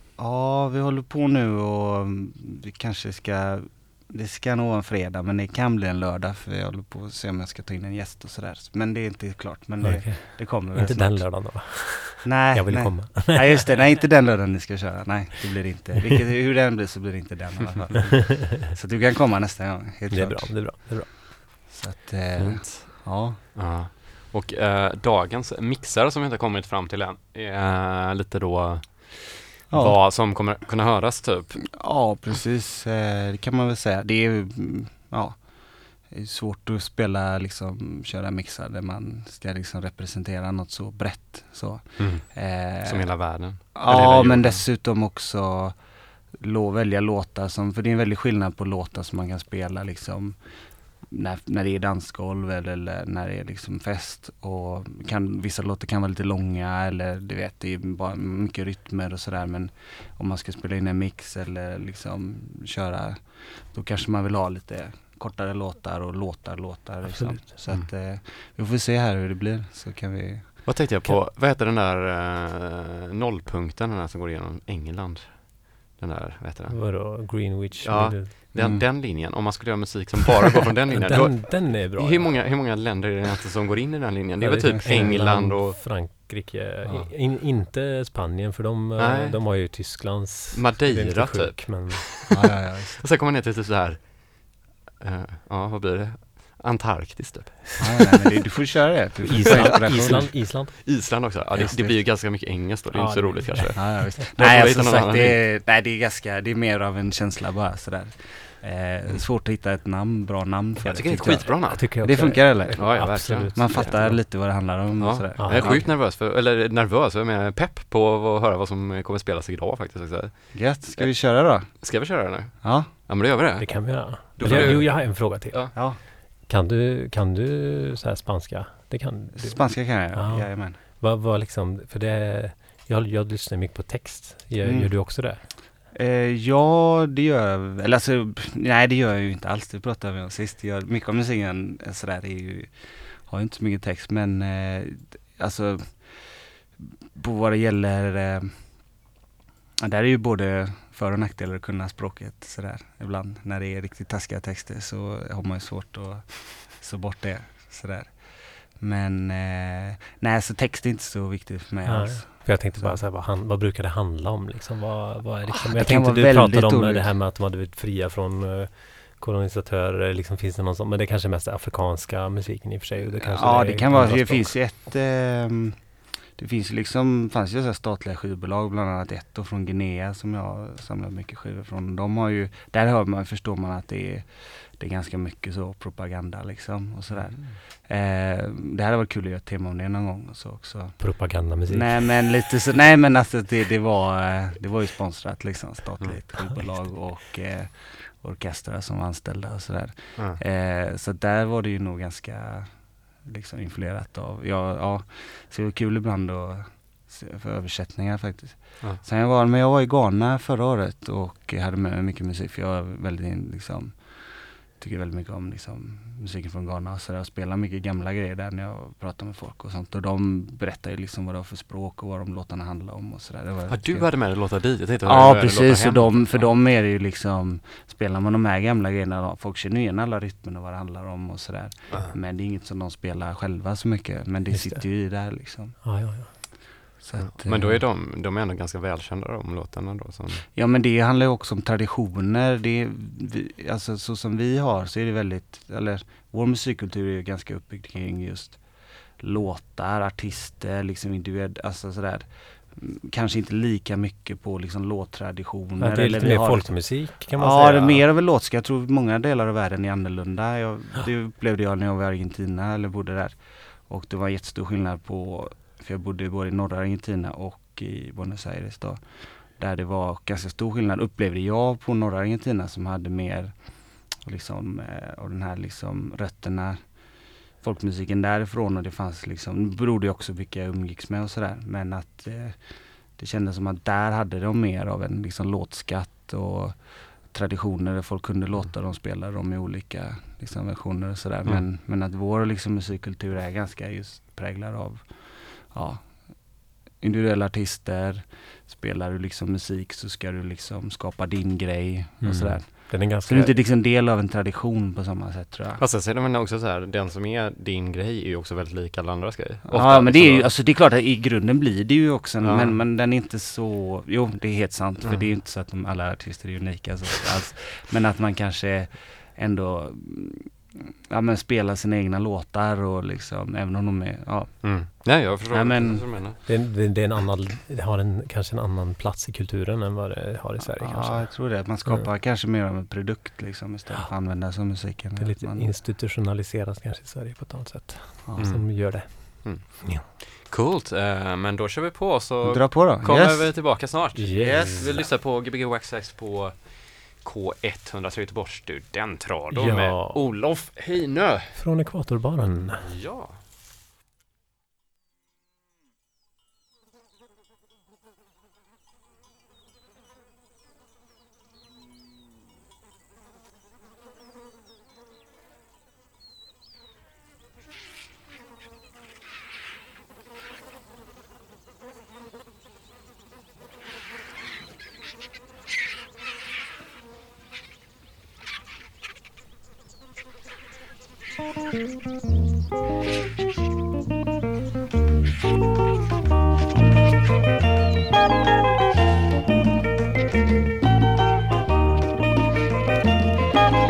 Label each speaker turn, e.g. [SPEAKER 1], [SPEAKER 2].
[SPEAKER 1] Ja, vi håller på nu och vi kanske ska Det ska nog vara en fredag men det kan bli en lördag för jag håller på att se om jag ska ta in en gäst och sådär. Men det är inte klart men det,
[SPEAKER 2] Okej.
[SPEAKER 1] det kommer väl
[SPEAKER 2] Inte
[SPEAKER 1] snart.
[SPEAKER 2] den lördagen då?
[SPEAKER 1] Nej,
[SPEAKER 2] Jag vill
[SPEAKER 1] nej.
[SPEAKER 2] komma.
[SPEAKER 1] Nej just det, nej inte den lördagen ni ska köra. Nej det blir det inte. Vilket, hur den blir så blir det inte den i alla fall. Så du kan komma nästa gång. Helt
[SPEAKER 2] Det är bra,
[SPEAKER 1] klart.
[SPEAKER 2] det är bra. Det är bra.
[SPEAKER 1] Så att, eh, ja.
[SPEAKER 3] Ja. Och eh, dagens mixar som vi inte har kommit fram till än är lite då
[SPEAKER 1] Ja.
[SPEAKER 3] vad som kommer kunna höras typ.
[SPEAKER 1] Ja precis, eh, det kan man väl säga. Det är mm, ja, det är svårt att spela liksom, köra mixar där man ska liksom representera något så brett så. Eh,
[SPEAKER 3] Som hela världen.
[SPEAKER 1] Ja
[SPEAKER 3] hela
[SPEAKER 1] men dessutom också lå, välja låtar som, för det är en väldig skillnad på låtar som man kan spela liksom när, när det är dansgolv eller, eller när det är liksom fest. Och kan, vissa låtar kan vara lite långa eller du vet det är bara mycket rytmer och sådär. Men om man ska spela in en mix eller liksom köra då kanske man vill ha lite kortare låtar och låtar låtar liksom. Så att eh, vi får se här hur det blir så kan vi
[SPEAKER 3] Vad tänkte jag på, vad heter den där eh, nollpunkten, den där som går igenom England? Den där, vad heter den?
[SPEAKER 2] Vadå, Greenwich?
[SPEAKER 3] Ja,
[SPEAKER 2] Middle-
[SPEAKER 3] Den,
[SPEAKER 1] Mm.
[SPEAKER 3] den linjen, om man skulle göra musik som bara går från den linjen. då,
[SPEAKER 2] den, den är bra.
[SPEAKER 3] hur, många, hur många länder är det egentligen som går in i den linjen? Det är
[SPEAKER 1] Ja,
[SPEAKER 3] väl typ. England och
[SPEAKER 2] Frankrike.
[SPEAKER 1] Ja.
[SPEAKER 2] In, inte Spanien för de, eh,
[SPEAKER 3] Nej.
[SPEAKER 2] de har ju Tysklands...
[SPEAKER 3] Madeira,
[SPEAKER 2] lite
[SPEAKER 3] typ.
[SPEAKER 2] sjuk, Men
[SPEAKER 1] ja, ja, ja.
[SPEAKER 3] Och sen kommer man ner till typ så här. eh, ja, vad blir det? Antarktis typ.
[SPEAKER 1] Ja, nej, men det, du får köra det. Får
[SPEAKER 2] Island. Island, Island.
[SPEAKER 3] Island också. Ja, det, det
[SPEAKER 1] det.
[SPEAKER 3] blir ju ganska mycket engelskt då. Det är
[SPEAKER 2] Ja,
[SPEAKER 3] inte så
[SPEAKER 2] det-
[SPEAKER 3] roligt kanske.
[SPEAKER 1] Ja, Nej, alltså, sagt, det är, nej, det är ganska, det är mer av en känsla bara sådär. Eh, svårt att hitta ett namn, bra namn för
[SPEAKER 3] Jag tycker det är ett skitbra namn.
[SPEAKER 2] Jag tycker jag
[SPEAKER 1] Det funkar eller?
[SPEAKER 3] Ja, ja,
[SPEAKER 2] Absolut.
[SPEAKER 3] verkligen.
[SPEAKER 1] Man fattar lite vad det handlar om och
[SPEAKER 3] Ja.
[SPEAKER 1] sådär.
[SPEAKER 2] Ja.
[SPEAKER 3] Jag är sjukt nervös, för, eller nervös, jag menar pepp på att höra vad som kommer spelas idag faktiskt. också.
[SPEAKER 1] Gött, ska vi köra då?
[SPEAKER 3] Ska vi köra det nu?
[SPEAKER 1] Ja.
[SPEAKER 3] Ja men då gör vi
[SPEAKER 2] Det
[SPEAKER 3] det.
[SPEAKER 2] kan vi göra. Jo, jag har en fråga till.
[SPEAKER 3] Ja.
[SPEAKER 2] Kan du, kan du så spanska? Det kan du.
[SPEAKER 1] spanska kan jag
[SPEAKER 2] Ja.
[SPEAKER 1] ja. Jajamän.
[SPEAKER 2] Vad, vad liksom, för det, jag, jag lyssnar mycket på text. Gör,
[SPEAKER 1] Mm.
[SPEAKER 2] gör du också det?
[SPEAKER 1] Eh, ja, det gör jag Eller alltså, nej det gör jag ju inte alls. Det pratade vi om sist. Jag, mycket av musiken sådär är ju, har ju inte så mycket text men eh, alltså på vad det gäller eh, där är ju både för och nackdelar att kunna språket sådär. Ibland när det är riktigt taskiga texter så har man ju svårt att så bort det sådär. Men eh, nej, så text är inte så viktigt för mig
[SPEAKER 2] Nej.
[SPEAKER 1] alls.
[SPEAKER 2] För jag tänkte
[SPEAKER 1] Så.
[SPEAKER 2] bara så här, vad, han, vad brukar det handla om liksom? Vad, vad är liksom?
[SPEAKER 1] Det
[SPEAKER 2] jag tänkte du pratade om
[SPEAKER 1] olika.
[SPEAKER 2] det här med att de hade blivit fria från uh, kolonisatörer, liksom finns det någon sån, men det kanske är mest afrikanska musiken i och för sig. Det
[SPEAKER 1] ja,
[SPEAKER 2] är
[SPEAKER 1] det kan vara, det finns ju ett ehm, det finns liksom, fanns ju så statliga skivbolag, bland annat ett då från Guinea som jag har samlat mycket skivor från. De har ju, där hör man, förstår man att det är, det är ganska mycket så propaganda liksom och sådär. Eh, det hade varit kul att göra ett tema om det någon gång och så också.
[SPEAKER 2] Propagandamusik.
[SPEAKER 1] Nej men lite så, nej men alltså det, det var, eh, det var ju sponsrat liksom, statligt
[SPEAKER 2] Mm.
[SPEAKER 1] skivbolag och eh, orkestrar som var anställda och sådär.
[SPEAKER 3] Ja.
[SPEAKER 1] Eh, så där var det ju nog ganska liksom influerat av, ja, ja så det var kul ibland att för översättningar faktiskt.
[SPEAKER 3] Ja.
[SPEAKER 1] Sen jag var, men jag var i Ghana förra året och hade med mycket musik för jag är väldigt liksom tycker väldigt mycket om liksom, musiken från Ghana sådär och spelar mycket gamla grejer där när jag pratar med folk och sånt och de berättar ju liksom vad det var för språk och vad de låtarna handlar om och sådär. Det
[SPEAKER 3] Ja,
[SPEAKER 1] rätt
[SPEAKER 3] du hade med dig låtar dit, jag tänkte
[SPEAKER 1] Ja
[SPEAKER 3] det
[SPEAKER 1] precis,
[SPEAKER 3] låtar
[SPEAKER 1] så
[SPEAKER 3] hem.
[SPEAKER 1] de, för dem är det ju liksom Spelar man de här gamla grejerna, folk känner igen alla rytmer och vad det handlar om och sådär
[SPEAKER 3] Ja.
[SPEAKER 1] Men det är inget som de spelar själva så mycket, men det
[SPEAKER 2] Just det.
[SPEAKER 1] sitter ju i där liksom
[SPEAKER 2] Ja, ja, ja.
[SPEAKER 1] Så
[SPEAKER 3] Ja.
[SPEAKER 1] att,
[SPEAKER 3] Men då
[SPEAKER 1] eh,
[SPEAKER 3] är de, de är ändå ganska välkända de låtarna då som,
[SPEAKER 1] Ja men det handlar ju också om traditioner, det är, vi, alltså så som vi har så är det väldigt, eller vår musikkultur är ju ganska uppbyggd kring just låtar, artister, liksom individ, alltså sådär Kanske inte lika mycket på liksom låttraditioner.
[SPEAKER 2] Ja, det är
[SPEAKER 1] eller
[SPEAKER 2] lite
[SPEAKER 1] vi
[SPEAKER 2] mer
[SPEAKER 1] har-
[SPEAKER 2] folkmusik kan man
[SPEAKER 1] ja,
[SPEAKER 2] säga.
[SPEAKER 1] det är mer av en låtska. Jag tror många delar av världen är annorlunda. Jag, det upplevde jag när jag var i Argentina eller bodde där. Och det var jättestor skillnad på, för jag bodde både i norra Argentina och i Buenos Aires då. Där det var ganska stor skillnad upplevde jag på norra Argentina som hade mer liksom eh, av den här liksom rötterna folkmusiken därifrån och det fanns liksom, det berodde ju också vilka jag umgicks med och sådär men att eh, det kändes som att där hade de mer av en liksom låtskatt och traditioner där folk kunde låta dem spela dem i olika liksom, versioner och sådär.
[SPEAKER 3] Mm.
[SPEAKER 1] Men, men att vår liksom, musikkultur är ganska just präglad av ja, individuella artister. Spelar du liksom musik så ska du liksom skapa din grej och
[SPEAKER 2] Mm.
[SPEAKER 1] sådär.
[SPEAKER 2] Den är
[SPEAKER 1] Så
[SPEAKER 2] ganska...
[SPEAKER 1] du är inte liksom del av en tradition på samma sätt tror jag.
[SPEAKER 3] Fast sen så är det väl också så här, den som är din grej är ju också väldigt lik alla andras grejer.
[SPEAKER 1] Ja men det är
[SPEAKER 3] liksom
[SPEAKER 1] ju,
[SPEAKER 3] då-
[SPEAKER 1] alltså det är klart att i grunden blir det ju också en,
[SPEAKER 3] Ja.
[SPEAKER 1] men, men den är inte så, jo det är helt sant för
[SPEAKER 3] Mm.
[SPEAKER 1] det är ju inte så att de, alla artister är unika så alls. Men att man kanske ändå ja, men spelar sina egna låtar och liksom, även om de är, ja.
[SPEAKER 3] Mm. Nej jag förstår
[SPEAKER 1] Nej, men-
[SPEAKER 3] vad du menar.
[SPEAKER 2] Det, är- det, det, är en annan, det har en, kanske en annan plats i kulturen än vad det har i Sverige
[SPEAKER 1] ja,
[SPEAKER 2] kanske.
[SPEAKER 1] jag tror det. Man skapar kanske mer av en produkt liksom istället för att använda som musiken.
[SPEAKER 2] Det är lite
[SPEAKER 1] man,
[SPEAKER 2] institutionaliserat kanske i Sverige på ett annat sätt.
[SPEAKER 1] ja.
[SPEAKER 3] Mm.
[SPEAKER 2] Som gör det.
[SPEAKER 3] Coolt, eh, men då kör vi på så
[SPEAKER 1] Dra på då.
[SPEAKER 3] kommer
[SPEAKER 1] Yes.
[SPEAKER 3] vi tillbaka snart.
[SPEAKER 2] Yes.
[SPEAKER 3] Vi lyssnar på Gbg Waxax på K103 Göteborgs studentradio
[SPEAKER 2] Ja.
[SPEAKER 3] med Olof Heinö.
[SPEAKER 2] Från ekvatorbaren.
[SPEAKER 3] Ja.
[SPEAKER 4] Thank you.